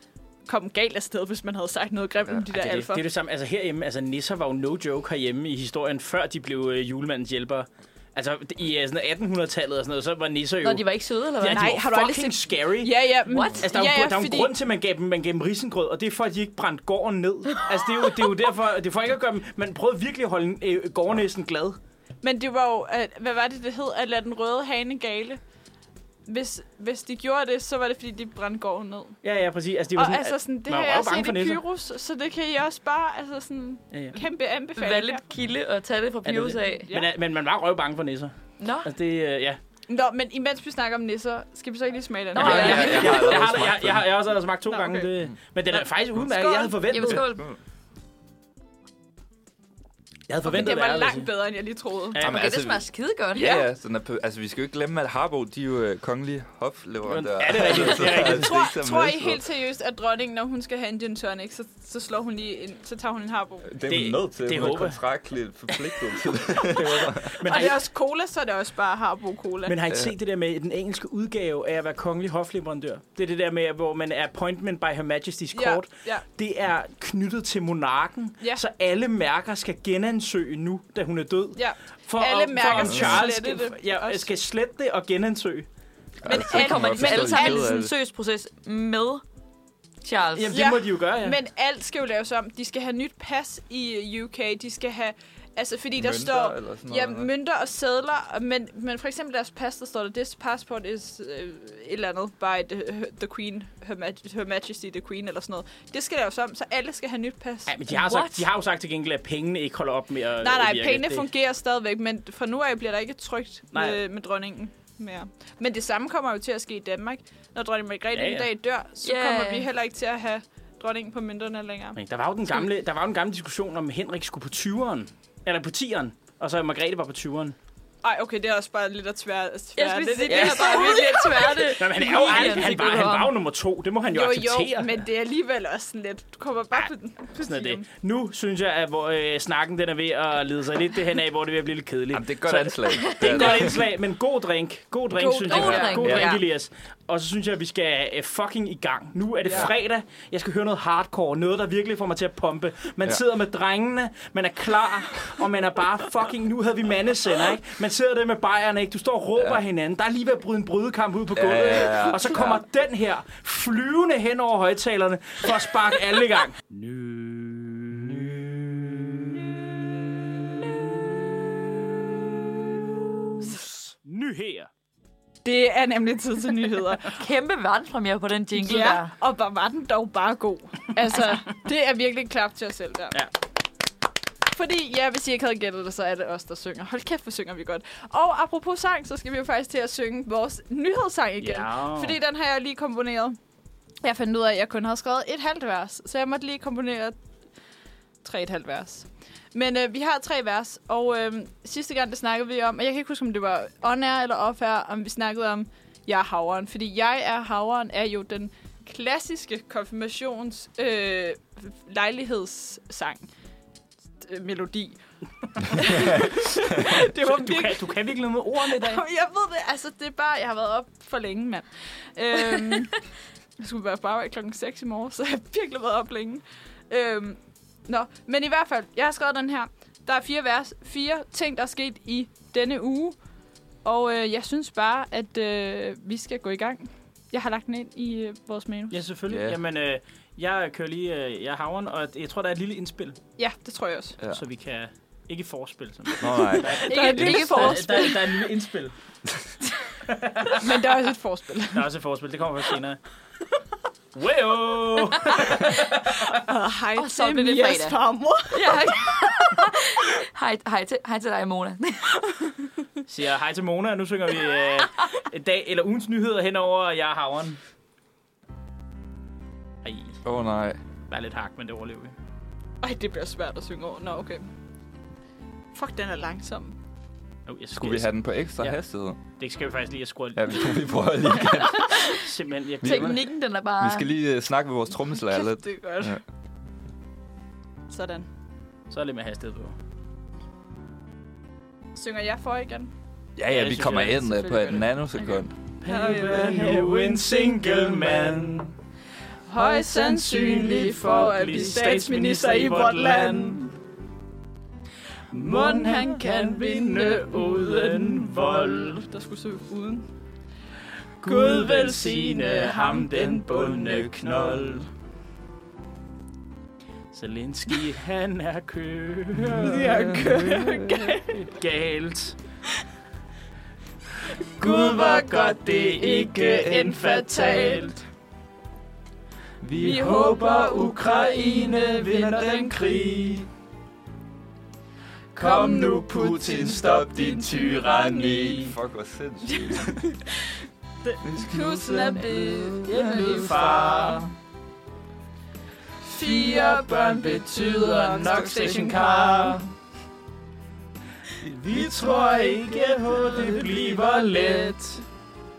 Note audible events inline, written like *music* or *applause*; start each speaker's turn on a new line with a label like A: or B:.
A: komme galt af sted, hvis man havde sagt noget grimt ja. om de der
B: Ej, det, er det,
A: alfa.
B: det er det samme. Altså herhjemme, altså nisser var jo no joke herhjemme i historien, før de blev øh, julemandens hjælpere. Altså i øh, sådan 1800-tallet og sådan noget, så var nisser jo...
C: Når de var ikke søde, eller
B: ja,
C: hvad?
B: de
A: Nej,
B: var
A: har du aldrig
B: fucking scary.
A: Ja, ja. Men,
C: What?
B: Altså, der er jo,
A: ja, ja,
B: der er jo
A: fordi-
B: en grund til, at man gav dem, man gav dem risengrød, og det er for, at de ikke brændte gården ned. Altså, det er jo, det er jo derfor, det er for ikke at gøre dem... Man prøvede virkelig at holde øh, gårdnæsen glad.
A: Men det var jo, at, hvad var det, det hed? At lade den røde hane gale. Hvis, hvis de gjorde det, så var det, fordi de brændte gården ned.
B: Ja, ja, præcis. Altså, det var
A: Og
B: sådan,
A: altså
B: at-
A: sådan, det
B: man
A: har
B: var
A: jeg
B: jo bange for
A: set i
B: nisser.
A: Pyrus, så det kan I også bare, altså sådan,
B: Ja, ja.
A: kæmpe
C: Vær
A: anbefaling.
C: lidt kilde og tage det fra
B: det
C: Pyrus
B: det?
C: af.
B: Men, øh, men man var røvbange for nisser.
C: Nå,
B: Altså, det... Øh, ja.
A: Nå, men imens vi snakker om nisser, skal vi så ikke lige smage den?
C: Nå,
A: her?
C: ja.
B: Jeg, jeg, jeg, jeg, jeg,
D: smagt
B: jeg, jeg, har- jeg har også allerede smagt to
A: Nå,
B: gange.
A: okay.
B: Det, men den er faktisk udmærket.
A: Skål.
B: Jeg havde forventet,
C: jamen skål.
B: jeg havde
A: Men
B: forventet
A: det var
B: det,
A: langt bedre, end jeg lige troede.
B: Ja,
D: Jamen, altså,
C: Okay, det smager skide godt.
D: Ja, ja, sådan er, på- altså vi skal jo ikke glemme, at Harbo, de er jo øh, kongelige hofleverandører.
B: Men- Ja, det er rigtigt, det er rigtigt.
D: *laughs* Så- så- så-
A: Tror,
D: så-
A: tror
D: så-
A: I helt seriøst, at dronningen, når hun skal have en gin tonic, så, så slår hun lige en, så tager hun en harbo?
D: Det er
B: Det-
D: hun nødt til,
B: det
D: det hun er
B: håber jeg.
D: kontraktligt forpligtet til.
B: Men
A: Og
B: har,
A: det er
B: I,
A: også cola, så er det også bare harbo cola.
B: men har I ikke set det der med den engelske udgave af at være kongelig hofleverandør? Det er det der med, hvor man er appointment by her majesty's
A: ja,
B: court.
A: ja.
B: Det er knyttet til monarken,
A: Ja.
B: så alle mærker skal genansøge nu, da hun er død.
A: ja.
B: For
A: Alle
B: om-
A: mærker
B: for om
A: skal
B: Charles
A: slette
B: skal,
A: det
B: ja,
A: også.
B: skal slette det og genansøge.
D: Men
C: Så kommer de
A: men
C: alle
A: alle-
C: sammen i sådan en seriøs proces med Charles.
B: Jamen, det
A: Ja.
B: må de jo gøre, ja.
A: Men alt skal jo laves om. De skal have nyt pas i øh, UK. De skal have... Altså, fordi der står...
D: Eller sådan
A: Ja,
D: noget.
A: mønter og sædler, og- men, men for eksempel deres pas, der står der, this passport is øh, et eller andet by the, the queen, her, maj- her majesty the queen, eller sådan noget. Det skal laves om, så alle skal have nyt pas.
B: Ja, men de har,
C: What?
B: sagt, de har jo sagt til gengæld, at pengene ikke holder op med at
A: nej, nej,
B: virke.
A: pengene
B: Det-
A: fungerer stadigvæk, men fra nu af bliver der ikke trygt
B: Nej.
A: med, med dronningen mere. Men det samme kommer jo til at ske i Danmark. Når dronning Margrethe
B: Ja,
A: ja,
B: ja.
A: en dag dør, så
C: Ja.
A: kommer vi heller ikke til at have dronningen på mønterne længere.
B: Men Der var jo den gamle, der var jo den gamle diskussion om, at Henrik skulle på 20'eren, eller på 10'eren, og så Margrethe var på 20'eren.
A: Ej, okay, det er også bare lidt at tvære.
C: Jeg skulle sige,
A: det,
C: det er bare virkelig et tværte.
B: Nå, men han er jo,
C: Julian
B: han, han,
C: fik
B: var,
C: det
B: han
C: for
B: var
C: ham.
B: jo nummer to. Det må han jo,
A: Jo,
B: acceptere.
A: jo, men det er alligevel også sådan lidt. Du kommer bare på den. på
B: Sådan er
A: tieren.
B: det. Nu synes jeg, at hvor, øh, snakken den er ved at lede sig lidt det hen af, hvor det er ved at blive lidt kedeligt.
D: Jamen, det er et godt
B: Så- *laughs*
D: anslag.
B: Det er et godt indslag, men god drink. God drink,
A: God
B: synes
C: drink.
B: jeg.
C: God
B: God drink,
C: drink, ja.
B: Elias. Og så synes jeg, at vi skal øh, fucking i gang. Nu er det fredag. Jeg skal høre noget hardcore. Noget, der virkelig får mig til at pumpe. Man
D: Ja.
B: sidder med drengene. Man er klar. Og man er bare fucking... Nu havde vi mandesender, ikke? Man sidder der med bajerne, ikke? Du står og råber ja. hinanden. Der er lige ved at bryde en brydekamp ud på gulvet.
D: ja,
B: ikke?
D: ja.
B: Og så kommer den her flyvende hen over højtalerne for at sparke alle i gang. Ny her.
A: Det er nemlig tid til nyheder.
C: Kæmpe verdenspremiere på den jingle der.
A: ja, og hvor var den dog bare god. Altså, det er virkelig en klap til os selv der.
B: Ja.
A: Fordi, ja, hvis I ikke havde gættet det, så er det os, der synger. Hold kæft, hvor synger vi godt. Og apropos sang, så skal vi jo faktisk til at synge vores nyhedssang igen.
B: Ja.
A: Fordi den har jeg lige komponeret. Jeg fandt ud af, at jeg kun havde skrevet et halvt vers, så jeg måtte lige komponere tre et halvt vers. Men øh, vi har tre vers, og øh, sidste gang, der snakkede vi om, og jeg kan ikke huske, om det var on air eller off air, om vi snakkede om, jeg er havren. Fordi jeg er havren er jo den klassiske konfirmations øh, lejlighedssang øh, melodi. *laughs*
B: *laughs*
A: det var
B: Du kan, du kan virkelig noget med ordene i dag.
A: jeg ved det. Altså, det er bare, jeg har været op for længe, mand. *laughs* Øhm, jeg skulle være bare af klokken 6 i morgen, så jeg har virkelig været op længe. Øhm, nå, men i hvert fald, jeg har skrevet den her. Der er fire vers, fire ting, der er sket i denne uge. Og øh, jeg synes bare, at øh, vi skal gå i gang. Jeg har lagt den ind i øh, vores manus.
B: Ja, selvfølgelig.
D: Ja.
B: Jamen, øh, jeg kører lige, øh, jeg er havren, og jeg tror, der er et lille indspil,
A: Ja, det tror jeg også.
D: Ja.
B: så vi kan... Ikke forspil, som
D: Nå, nej.
A: Der er et lille
C: ikke
B: der,
A: forspil,
B: der, der er et lille indspil.
A: men der er også et forspil. *laughs*
B: Der er også et forspil, det kommer først senere. Wow!
A: Og hej,
C: Og så
A: det er
C: blev det
A: Mias
C: fredag.
A: farmor.
C: *laughs* Ja. hej, hej, til, hej til dig, Mona.
B: Siger hej til Mona, og nu synger vi øh, dag eller ugens nyheder henover Jeg er havren. Ej,
D: Åh, oh, nej.
B: bare lidt hak, men det overlever vi.
A: Ej, det bliver svært at synge over. Nå, okay. Fuck, den er langsom.
B: Oh, jeg skal,
D: Skulle vi have den på ekstra
B: Ja.
D: ja. hastighed?
B: Det skal vi faktisk lige at skrue
D: Ja,
B: ja.
D: vi, vi *laughs* prøver lige igen.
B: simpelthen. Jeg,
D: Vi-
C: *laughs* Teknikken, den er bare...
D: Vi skal lige øh, snakke med vores trommeslager
A: Kæft,
D: lidt.
A: det er godt.
D: Ja.
A: Sådan.
B: så er lidt mere hastighed på.
A: Synger jeg for igen?
D: Ja,
B: Ja,
D: ja,
B: det
D: vi
B: synes
D: kommer
B: jeg,
D: ind øh, på
A: selvfølgelig gør
D: et
A: det.
D: nanosekund.
B: Nu en single man.
A: Højst sandsynlig for at blive statsminister i vort land.
B: Mund han kan vinde uden vold.
A: Der skulle søge uden.
B: Gud velsigne ham, den bundne knold. Zelensky, han er kørt galt. Gud, hvor godt det ikke end fatalt. Vi håber, Ukraine vinder den krig. Kom nu, Putin, stop din tyranni.
D: Fuck, hvor
B: *laughs*
D: sindssygt.
A: Knudsen er blevet
B: Hjemlig far. Fire børn betyder nok station car. Vi tror ikke på, det bliver let.